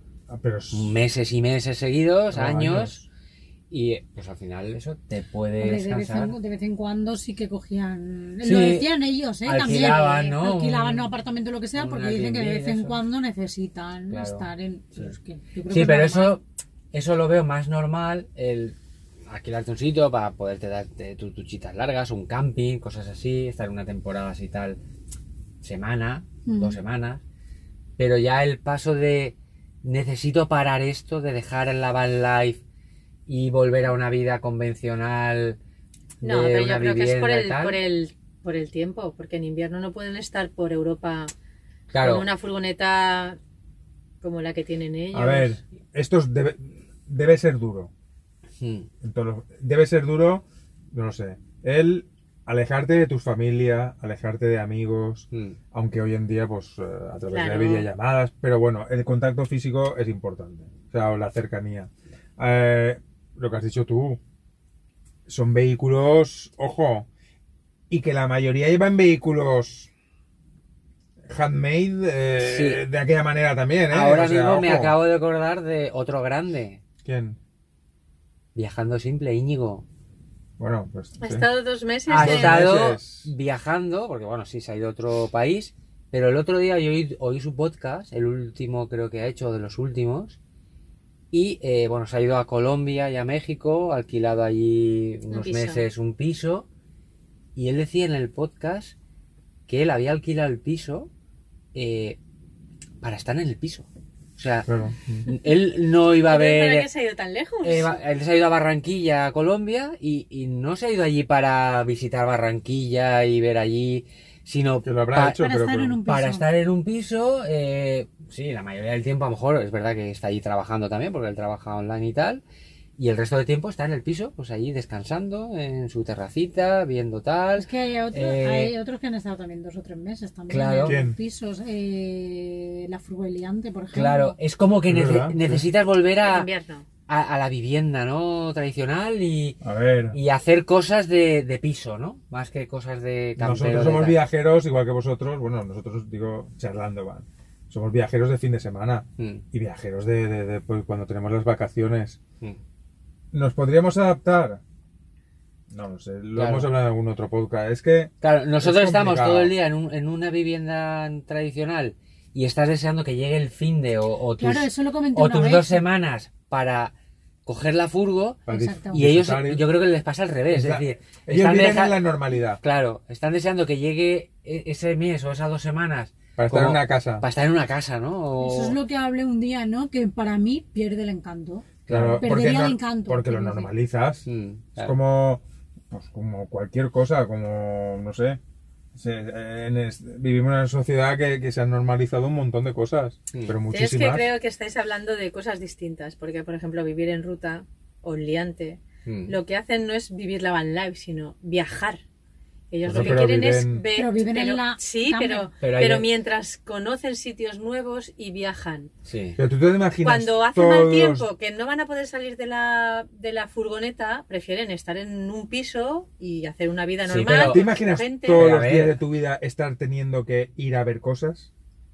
Ah, Pero es- meses y meses seguidos, No, años, y eh, pues al final eso te puede Hombre, de, vez descansar. en, de vez en cuando sí que cogían. Sí. Lo decían ellos, ¿eh? Alquilaban, También. ¿no? Alquilaban Un- un apartamento, lo que sea, un porque dicen que de Airbnb, vez en eso. cuando necesitan Claro. estar en. pero es que yo creo que Sí, es pero normal. eso, eso lo veo más normal, el alquilarte un sitio para poderte dar eh, tus duchitas largas, un camping, cosas así, estar una temporada así tal, semana, Mm. dos semanas, pero ya el paso de necesito parar esto, de dejar la van life y volver a una vida convencional. No, de pero una yo creo que es por vivienda y el, tal. por, el, por el tiempo, porque en invierno no pueden estar por Europa Claro, con una furgoneta como la que tienen ellos. A ver, esto es- debe, debe ser duro. mm, en todos los- debe ser duro, no lo sé. El alejarte de tu familia, alejarte de amigos, mm. aunque hoy en día, pues eh, a través Claro. de videollamadas, pero bueno, el contacto físico es importante, o sea, o la cercanía. Eh, lo que has dicho tú, son vehículos, ojo, y que la mayoría llevan vehículos handmade eh, de aquella manera también, ¿eh? Ahora O sea, mismo me ojo. acabo de acordar de otro grande, ¿Quién? Viajando Simple, Íñigo. Bueno, pues... Ha sí. estado dos meses ha Dos en- estado meses. viajando, porque bueno, sí, se ha ido a otro país, pero el otro día yo oí, oí su podcast, el último creo que ha hecho, de los últimos, y eh, bueno, se ha ido a Colombia y a México, ha alquilado allí unos piso. meses un piso, y él decía en el podcast que él había alquilado el piso eh, para estar en el piso. O sea, Claro. él no iba a Entonces, ver... ¿Para qué se ha ido tan lejos? Eh, va- él se ha ido a Barranquilla, a Colombia, y, y no se ha ido allí para visitar Barranquilla y ver allí, sino Que lo habrá pa- hecho, Para pero... estar pero- en un piso. para estar en un piso. eh, sí, la mayoría del tiempo, a lo mejor es verdad que está allí trabajando también, porque él trabaja online y tal. Y el resto del tiempo está en el piso, pues allí descansando, en su terracita, viendo tal. Es que hay, otros, Eh, hay otros que han estado también dos o tres meses también. Claro. en ¿Quién? pisos. eh, la frugaliante, por ejemplo. Claro, es como que Es nece- verdad, sí. necesitas volver En a, invierno. a- a la vivienda, ¿no? Tradicional y, A ver, y hacer cosas de, de piso, ¿no? Más que cosas de campero. nosotros de somos tal. viajeros igual que vosotros, bueno, nosotros digo charlando, van. Somos viajeros de fin de semana Mm, y viajeros de, de- de, pues, cuando tenemos las vacaciones. mm. ¿Nos podríamos adaptar? No lo sé, lo Claro. hemos hablado en algún otro podcast. Es que, Claro, nosotros Es estamos complicado. todo el día en, un- en una vivienda tradicional y estás deseando que llegue el fin de o, o tus, Claro, eso lo comenté o una tus vez. dos semanas para coger la furgo para dis- Exacto. y ellos disfrutar, yo creo que les pasa al revés, es Está- decir, ellos están viven deja- en la normalidad, claro, están deseando que llegue e- ese mes o esas dos semanas para estar en como- una casa. para estar en una casa, ¿no? O- Eso es lo que hablé un día, ¿no? Que para mí pierde el encanto. Claro, Perdería porque, el no- encanto, porque lo quiero decir. normalizas. Mm, Es claro. como, pues, como cualquier cosa, como, no sé. se- en es- vivimos en una sociedad que, que se han normalizado un montón de cosas, Sí. pero Pero Es que muchísimas. creo que estáis hablando de cosas distintas, porque por ejemplo vivir en ruta o en liante, Mm. lo que hacen no es vivir la van life, sino viajar. Ellos Bueno, lo que pero quieren viven- es ver. Pero viven en la Sí, camper. pero, Pero pero, hay de- mientras conocen sitios nuevos y viajan. Sí. Pero tú te imaginas Cuando hace mal todos- tiempo que no van a poder salir de la, de la furgoneta, prefieren estar en un piso y hacer una vida Sí, normal. pero- ¿Te imaginas gente. todos Pero a los ver. días de tu vida estar teniendo que ir a ver cosas?